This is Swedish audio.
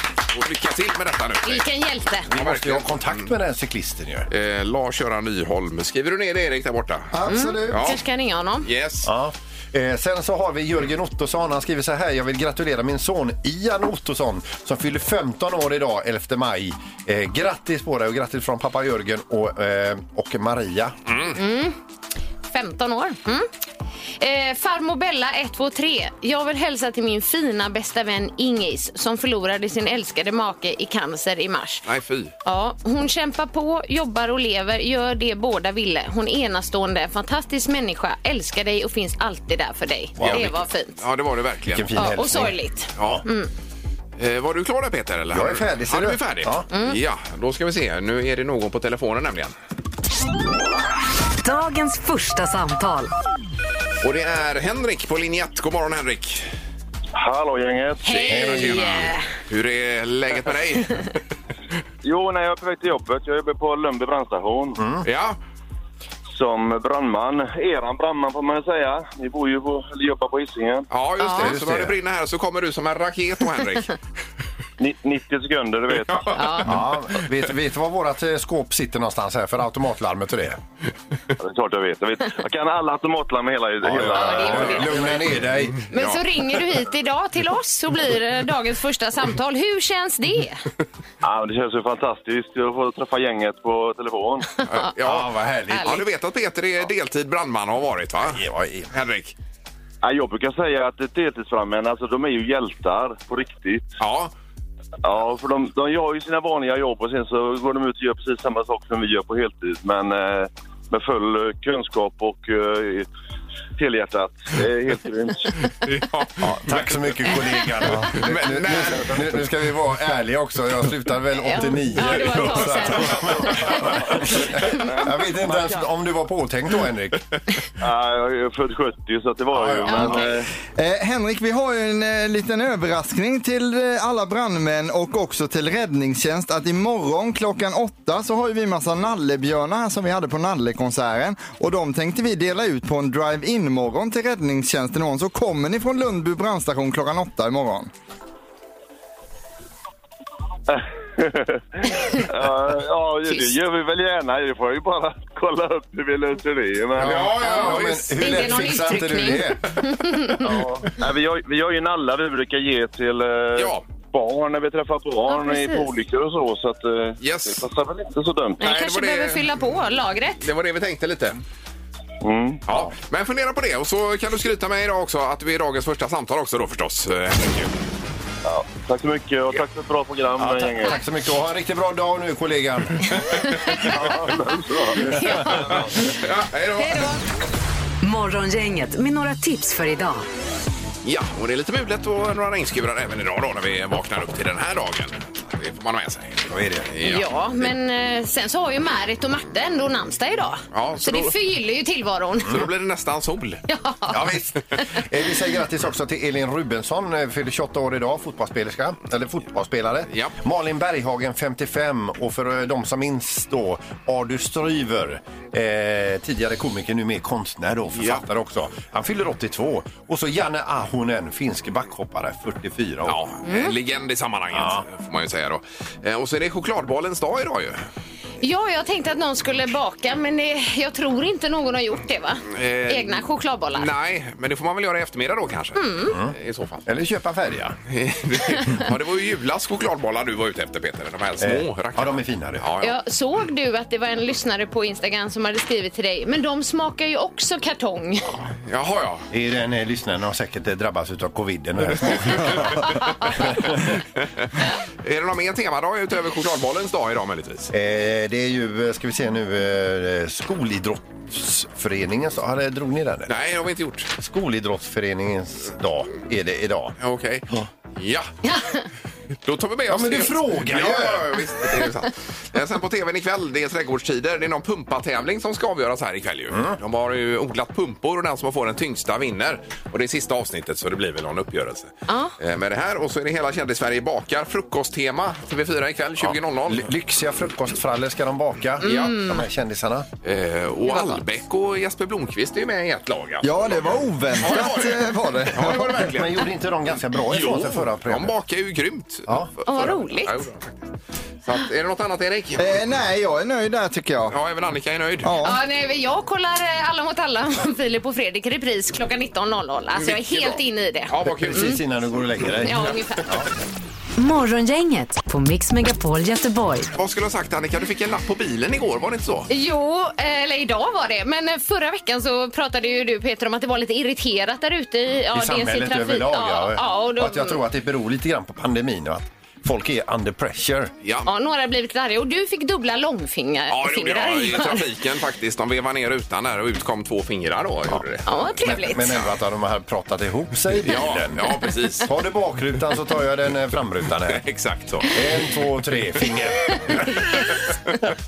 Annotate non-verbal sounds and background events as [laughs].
Och lycka till med detta nu. Vilken hjälte. Vi måste ju ha verkligen. kontakt med den här cyklisten ju. Eh, Lars-Göran Nyholm. Skriver du ner det, Erik, där borta? Absolut. Ja. Kanske kan ringa honom. Yes. Ja. Eh, sen så har vi Jörgen Ottosson. Han skriver så här. Jag vill gratulera min son Ian Ottosson som fyller 15 år idag 11 maj. Eh, grattis på dig och grattis från pappa Jörgen och, eh, och Maria. 15 år. Mm. Eh, farmor Bella 123. Jag vill hälsa till min fina bästa vän Ingis som förlorade sin älskade make i cancer i mars. Nej, fy. Ja, hon kämpar på, jobbar och lever, gör det båda ville. Hon är enastående, en fantastisk människa, älskar dig och finns alltid där för dig. det vilken- var fint. Ja, det var det verkligen. Vilken fin Ja, och hälsning. sorgligt. Mm. Ja. Eh, var du klar där Peter? Eller? Jag är Har du- färdig, ser Ja, du du? är färdig. Ja. Ja. ja, då ska vi se. Nu är det någon på telefonen nämligen. Dagens första samtal. Och det är Henrik på linje 1. God morgon Henrik. Hallå gänget! Hej! eh, Hur är läget med dig? [laughs] Jo, när jag är på väg till jobbet. Jag jobbar på Lundby brandstation Mm. ja, som brandman. Eran brandman får man ju säga. Ni bor ju på, eller jobbar på Hisingen. ja just det. Just så börjar det det. brinna här så kommer du som en raket då [laughs] Henrik. Ni, 90 sekunder, du vet. Ja, vet, vet du var vårat eh, skåp sitter någonstans här för automatlarmet och det? Ja, Det är klart jag vet. Jag, vet. jag kan alla automatlarm i hela... hela. Lugna ner dig. Men så ringer du hit idag till oss så blir det dagens första samtal. Hur känns det? Ja, men det känns ju fantastiskt att få träffa gänget på telefon. [laughs] ja. Ja, vad härligt. ja, du vet att Peter är deltid brandman och har varit va? Ja, ja. Henrik? Ja, jag brukar säga att deltidsbrandmän, alltså de är ju hjältar på riktigt. Ja. Ja, för de, de gör ju sina vanliga jobb och sen så går de ut och gör precis samma sak som vi gör på heltid. Men eh, med full eh, kunskap och eh, helhjärtat. Det är helt grymt. [laughs] Ja. Tack så [laughs] mycket kollegan. Nu, nu, nu, nu ska vi vara ärliga också. Jag slutade väl 89. Ja, det var ett tag sedan. [laughs] jag vet inte ens om du var påtänkt då Henrik. Ja, jag är ju född 70 så att det var ju. Ja, Men, okej. eh, Eh, Henrik, vi har ju en eh, liten överraskning till eh, alla brandmän och också till räddningstjänst att imorgon klockan åtta så har ju vi massa nallebjörnar här som vi hade på nallekonserten och de tänkte vi dela ut på en drive-in morgon till räddningstjänsten imorgon. Så kommer ni från Lundby brandstation klockan åtta imorgon? ja, ja, det Tyst. gör vi väl gärna. Vi får ju bara kolla upp hur vi löser det. Men, Ja, ja, men visst. hur Ingen lätt någon fixar inte du uttryckning. det? ja. Nej, vi, har, vi har ju nallar vi brukar ge till eh, Ja. barn när vi träffar barn Ja, i precis. på olyckor och så. Så att, eh, Yes. det passar väl inte så dumt. Man det kanske var det- behöver fylla på lagret. Det var det vi tänkte lite. Mm. Ja. Men fundera på det och så kan du skryta med idag också att vi är dagens första samtal också då förstås. Eh, Henrik. Tack så mycket och tack för ett bra program. Ja, tack, gänget. tack så mycket och ha en riktigt bra dag [laughs] nu kollegan. Ja, hej då. Morgongänget med några tips för idag. Ja, och det är lite mulet och några regnskurar även idag då när vi vaknar upp till den här dagen. Det får man ha med sig. Vad är det? Ja, Ja. men eh, sen så har ju Märit och Marta ändå namnsdag idag. Ja, så så då- det förgyller ju tillvaron. Mm. Så då blir det nästan sol. Ja, visst. Eh, Vi säger grattis också till Elin Rubensson, eh, fyller 28 år idag, fotbollsspelerska, eller fotbollsspelare. Ja. Malin Berghagen, 55, och för eh, de som minns då, Ardu Stryver, eh, tidigare komiker, nu mer konstnär då, författare också. Han fyller 82. Och så Janne Ahonen, finsk backhoppare, 44 år. Ja, en Mm. legend i sammanhanget får man ju säga då. Eh, Och så är det chokladbollens dag idag ju. Ja, jag tänkte att någon skulle baka, men det, jag tror inte någon har gjort det, va? Eh, Egna chokladbollar. Mm. Nej, men det får man väl göra i eftermiddag då kanske. Eh, I så fall. Mm. Eller köpa färja. [laughs] ja, det var ju Julas chokladbollar du var ute efter Peter. De här små Eh, rackarna. ja, de är finare. Ja, ja. Jag såg du att det var en lyssnare på Instagram som hade skrivit till dig, men de smakar ju också kartong. Jaha, ja. I den eh, lyssnaren har säkert eh, drabbats av [laughs] [laughs] coviden. Är det någon mer temadag utöver chokladbollens dag idag möjligtvis? Eh, det är ju, eh, ska vi se nu, eh, skolidrottsföreningens dag. Har det- Drog ni den? eller? Nej, det har vi inte gjort. Skolidrottsföreningens dag är det idag. Okej. Ja. Då tar vi med oss men du det. frågar ju. ja, ja, ja, visst, det är ju sant. Eh, Sen på tvn ikväll, det är trädgårdstider. Det är någon pumpatävling som ska avgöras här ikväll Mm. ju. De har ju odlat pumpor och den som får den tyngsta vinner. Och det är sista avsnittet så det blir väl någon uppgörelse. Ja. Eh, Med det här och så är det hela Kändis-Sverige bakar. Frukosttema TV4 ikväll 20.00. Ly- lyxiga frukostfrallor ska de baka, de här kändisarna. Eh, Och Albeck och Jesper Blomqvist är ju med i ett lag. alltså. Ja, det var oväntat Ja, det eh, var var det. det. Ja, det var det verkligen. Men gjorde inte de ganska bra ifrån sig förra de programmet? bakar ju grymt. Ja. F- Åh, vad förra- roligt. Ja, det gjorde de faktiskt. Så att, är det något annat, Erik? Eh, nej, jag är nöjd där tycker jag. Ja, även Annika är nöjd. Ja. Ja, nej, men jag kollar eh, Alla mot alla, [laughs] Filip och Fredrik i repris klockan 19.00. Alltså jag är Mycket helt bra. inne i det. Mm. Ja, vad kul. Mm. Precis innan du går och lägger dig. Ja, ungefär. Morgongänget på Mix Megapol Göteborg. Vad skulle jag ha sagt Annika? Du fick en lapp på bilen igår, var det inte så? Jo, eh, eller idag var det. Men eh, förra veckan så pratade ju du Peter om att det var lite irriterat där ute i, ja, I dels samhället trafik- överlag. Ja, ja, och då, att jag tror att det beror lite grann på pandemin och att folk är under pressure. Ja. ja, några har blivit arga och du fick dubbla långfingrar. Ja, det gjorde jag i fingrar. trafiken faktiskt. De vevade ner utan där och utkom två fingrar då. Gjorde det. Ja, trevligt. Men ändå att de har pratat ihop sig i Ja, bilen. ja, [laughs] precis. Tar du bakrutan så tar jag den eh, framrutan här. [laughs] Exakt så. En, två, tre, finger.